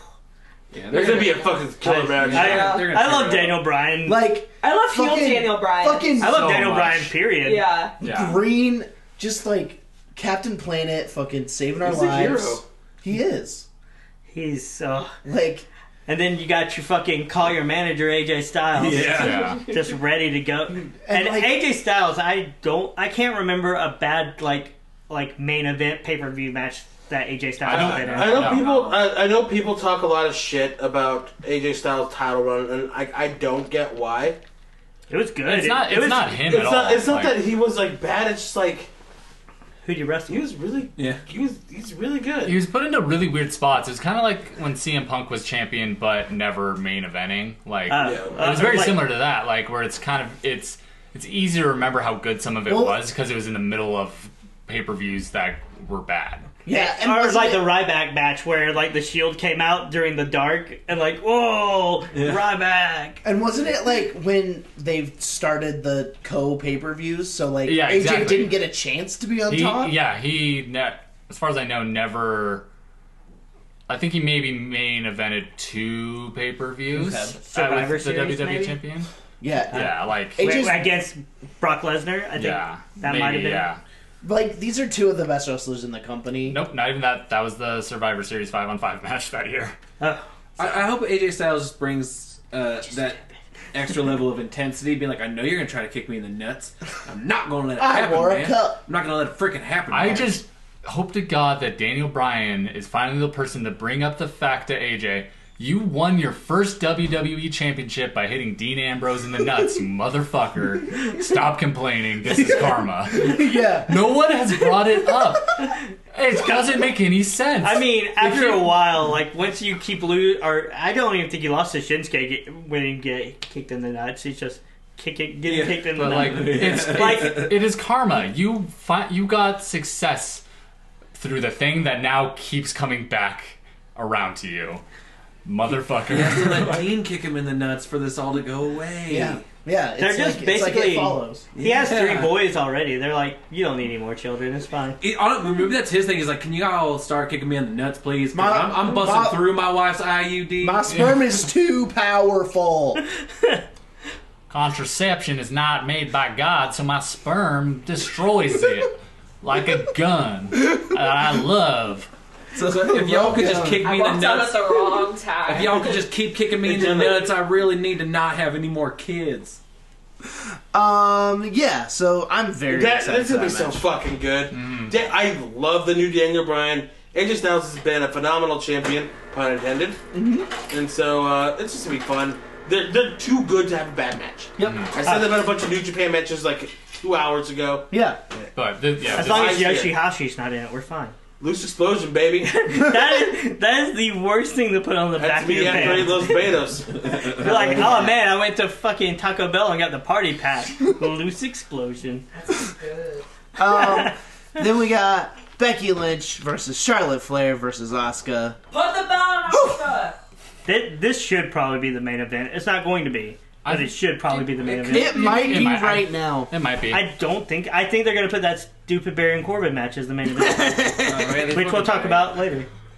yeah, There's gonna be a fucking killer match. I, Yeah, they're gonna I love figure it Daniel Bryan. Like, I love heel fucking, Daniel Bryan. Fucking I love so Daniel much. Bryan. Period. yeah. Yeah. green, just like Captain Planet, fucking saving our He's a lives. hero. He is. He's so. Like, And then you got your fucking call your manager AJ Styles. Yeah. Just ready to go. And, like- AJ Styles, I don't, I can't remember a bad like like main event pay per view match that AJ Styles I has don't- been in. I I know No, people. no. I, I know people talk a lot of shit about AJ Styles title run, and I, I don't get why. It was good. It's not. It, It's was, not him It's at not. all. It's not Like, that he was like bad. It's just like Who do you he wrestle? was really. Yeah. He was. He's really good. He was put into really weird spots. It's kind of like when CM Punk was champion but never main eventing. Like Uh, Yeah. it was very like- similar to that. Like where it's kind of it's it's easy to remember how good some of it Well- was because it was in the middle of pay per views that were bad. yeah, and or wasn't like it- the Ryback match where like the Shield came out during the dark and like whoa Ryback. And wasn't it like when they started the co pay per views? So like Yeah, AJ exactly. didn't get a chance to be on He, top. yeah, he ne- as far as I know never. I think he maybe main evented two pay per views. Okay. Survivor the Series, WWE maybe? champion. yeah. Yeah, like It Wait, just- against Brock Lesnar. I think yeah, that maybe, might have been. yeah. Like these are two of the best wrestlers in the company. Nope, not even that. That was the Survivor Series five on five match that year. Oh, I, I hope AJ Styles just brings uh, that extra level of intensity, being like, I know you're gonna try to kick me in the nuts. I'm not gonna let it I happen, wore a man. cup." I'm not gonna let it freaking happen. I man." just hope to God that Daniel Bryan is finally the person to bring up the fact to AJ. You won your first WWE championship by hitting Dean Ambrose in the nuts, you motherfucker. Stop complaining. This is karma. yeah. No one has brought it up. It doesn't make any sense. I mean, after a while, like once you keep lose, or I don't even think he lost to Shinsuke get, when he get kicked in the nuts. He's just kicking, getting Yeah, kicked in the But like, nuts. it's, Like- it's- it is karma. You fi- you got success through the thing that now keeps coming back around to you, motherfucker. to let Dean kick him in the nuts for this all to go away. Yeah. Yeah. It's They're like, just it's like basically- it follows. He has Yeah. three boys already. They're like, you don't need any more children. It's fine. It- I don't- maybe that's his thing. He's like, can you all start kicking me in the nuts, please? 'Cause My- I'm, I'm busting my- through my wife's IUD. My sperm is too powerful. Contraception is not made by God, so my sperm destroys it like a gun that I love. So, so if y'all could just kick I me in walked the out at nuts, the wrong if time. y'all could just keep kicking me in the nuts, I really need to not have any more kids. Um. Yeah. So I'm very That, excited. this for is gonna be that so match. fucking good. Da- I love the new Daniel Bryan. AJ Styles has been a phenomenal champion, pun intended. Mm-hmm. And so uh, it's just gonna be fun. They're, they're too good to have a bad match. Yep. I said that about a bunch of New Japan matches like two hours ago. Yeah. But th- yeah, As this- long as I see it. Yoshihashi's not in it, we're fine. Loose explosion, baby. That is that is the worst thing to put on the back That's of your me after pants. Los Betos. You're like, oh man, I went to fucking Taco Bell and got the party pack. Loose explosion. Um. then we got Becky Lynch versus Charlotte Flair versus Asuka. Put the bell on Oscar. Thi- This should probably be the main event. It's not going to be, but I- it should probably be the main event. It might it be might- I- right now. it might be. I don't think. I think they're gonna put that stupid Barry and Corbin match as the main event, Alright, which we'll talk okay. about later.